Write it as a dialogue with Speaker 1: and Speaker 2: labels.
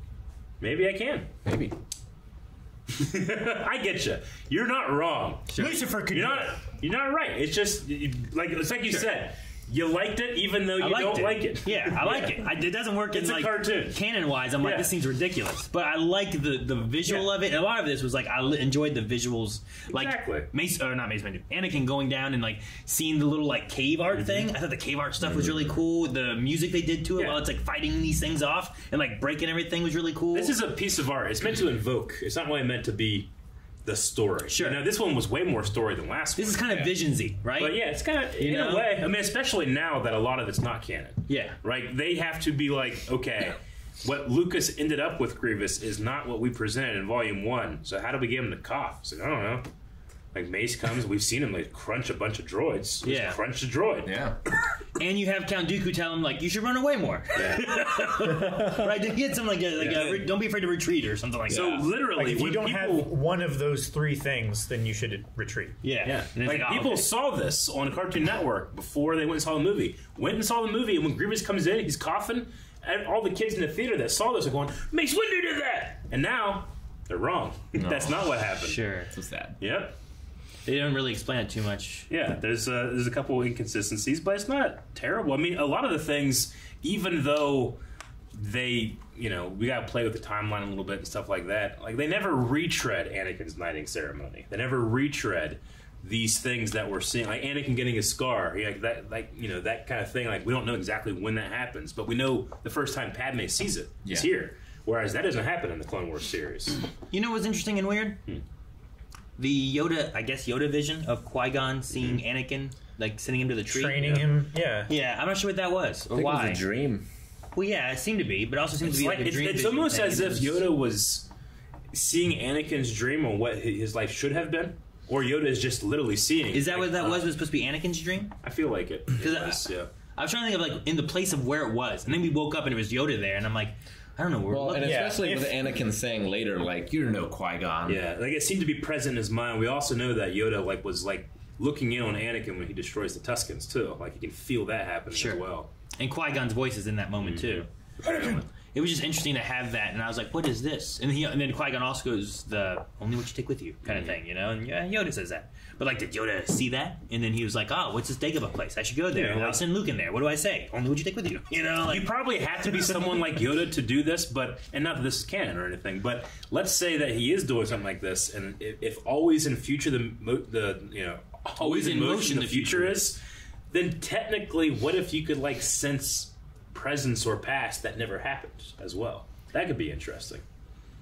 Speaker 1: maybe I can.
Speaker 2: Maybe.
Speaker 1: I get you. You're not wrong.
Speaker 3: Lucifer could
Speaker 1: You're not. You're not right. It's just like it's like you said. You liked it, even though you don't
Speaker 4: it.
Speaker 1: like it.
Speaker 4: Yeah, I like it. I, it doesn't work
Speaker 1: It's
Speaker 4: in
Speaker 1: a
Speaker 4: like
Speaker 1: cartoon.
Speaker 4: canon wise. I'm like, this seems ridiculous, but I like the the visual
Speaker 1: Yeah.
Speaker 4: of it. And a lot of this was like I li- enjoyed the visuals, like
Speaker 1: Exactly.
Speaker 4: Mace or not Mace Windu, Anakin going down and like seeing the little like cave art thing. I thought the cave art stuff was really cool. The music they did to it
Speaker 1: Mm-hmm. Yeah.
Speaker 4: while it's like fighting these things off and like breaking everything was really cool.
Speaker 1: This is a piece of art. It's meant to invoke. It's not really meant to be the story.
Speaker 4: Sure.
Speaker 1: You know, this one was way more story than last
Speaker 4: this
Speaker 1: one.
Speaker 4: is kind of visionsy, right?
Speaker 1: But yeah, it's kind of
Speaker 4: You
Speaker 1: in
Speaker 4: know?
Speaker 1: a way. I mean, especially now that a lot of it's not canon.
Speaker 4: Yeah.
Speaker 1: Right? They have to be like, okay, what Lucas ended up with Grievous is not what we presented in Volume One. So how do we get him to cough? It's like I don't know. Like Mace comes, we've seen him like crunch a bunch of droids. Just
Speaker 4: Yeah.
Speaker 1: crunch a droid.
Speaker 2: Yeah.
Speaker 4: And you have Count Dooku tell him like you should run away more, right? To get something like a, like a, re- don't be afraid to retreat or something like that.
Speaker 1: So
Speaker 4: that.
Speaker 1: literally,
Speaker 3: Like if you
Speaker 1: when
Speaker 3: don't
Speaker 1: people,
Speaker 3: have one of those three things, then you should retreat.
Speaker 4: Yeah,
Speaker 1: Yeah,
Speaker 4: And it's
Speaker 1: like,
Speaker 4: oh,
Speaker 1: people
Speaker 4: okay.
Speaker 1: saw this on Cartoon Network before they went and saw the movie. Went and saw the movie, and when Grievous comes in, he's coughing. And all the kids in the theater that saw this are going, "Mace Windu did that," and now they're wrong. That's not what happened.
Speaker 4: Sure.
Speaker 2: So sad.
Speaker 1: Yep.
Speaker 4: They don't really explain it too much.
Speaker 1: Yeah, there's uh, there's a couple inconsistencies, but it's not terrible. I mean, a lot of the things, even though they, you know, we got to play with the timeline a little bit and stuff like that. Like they never retread Anakin's knighting ceremony. They never retread these things that we're seeing, like Anakin getting his scar, yeah, like that, like you know that kind of thing. Like we don't know exactly when that happens, but we know the first time Padme sees it is
Speaker 4: Yeah.
Speaker 1: here. Whereas that doesn't happen in the Clone Wars series.
Speaker 4: You know what's interesting and weird? The Yoda, I guess Yoda vision of Qui Gon seeing Anakin, like sending him to the tree,
Speaker 3: Training him, yeah.
Speaker 4: Yeah, I'm not sure what that was or
Speaker 2: think it was
Speaker 4: why.
Speaker 2: a dream.
Speaker 4: Well, yeah, it seemed to be, but it also seems
Speaker 1: It's,
Speaker 4: to be
Speaker 1: like,
Speaker 4: like, a
Speaker 1: it's,
Speaker 4: dream.
Speaker 1: it's
Speaker 4: vision
Speaker 1: almost
Speaker 4: thing.
Speaker 1: as if Yoda was seeing Anakin's dream on what his life should have been, or Yoda is just literally seeing.
Speaker 4: Is that what that
Speaker 1: uh,
Speaker 4: was? Was supposed to be Anakin's dream?
Speaker 1: I feel like it.
Speaker 4: Because
Speaker 1: It was, yeah.
Speaker 4: I was trying to think of like in the place of where it was, and then we woke up and it was Yoda there, and I'm like, I don't know. We're
Speaker 2: Well,
Speaker 4: looking.
Speaker 2: and especially with Anakin saying later, like, "You're no Qui Gon."
Speaker 1: Yeah, like it seemed to be present in his mind. We also know that Yoda like was like looking in on Anakin when he destroys the Tuscans too. Like you can feel that happening
Speaker 4: Sure.
Speaker 1: as well.
Speaker 4: And Qui Gon's voice is in that moment mm. too. It was just interesting to have that, and I was like, "What is this?" And he, and then Qui Gon also goes, "The only what you take with you," kind of mm. thing, you know. And yeah, Yoda says that. But like, did Yoda see that? And then he was like, "Oh, what's this Dagobah place? I should go there.
Speaker 1: Yeah,
Speaker 4: and I'll send Luke in there. What do I say? Only what you take with you." You know, like
Speaker 1: you probably have to be someone like Yoda to do this, but and not that this is canon or anything, but let's say that he is doing something like this, and if, if always in future the the you know always, in motion, the future is, then technically, what if you could like sense presence or past that never happened as well? That could be interesting.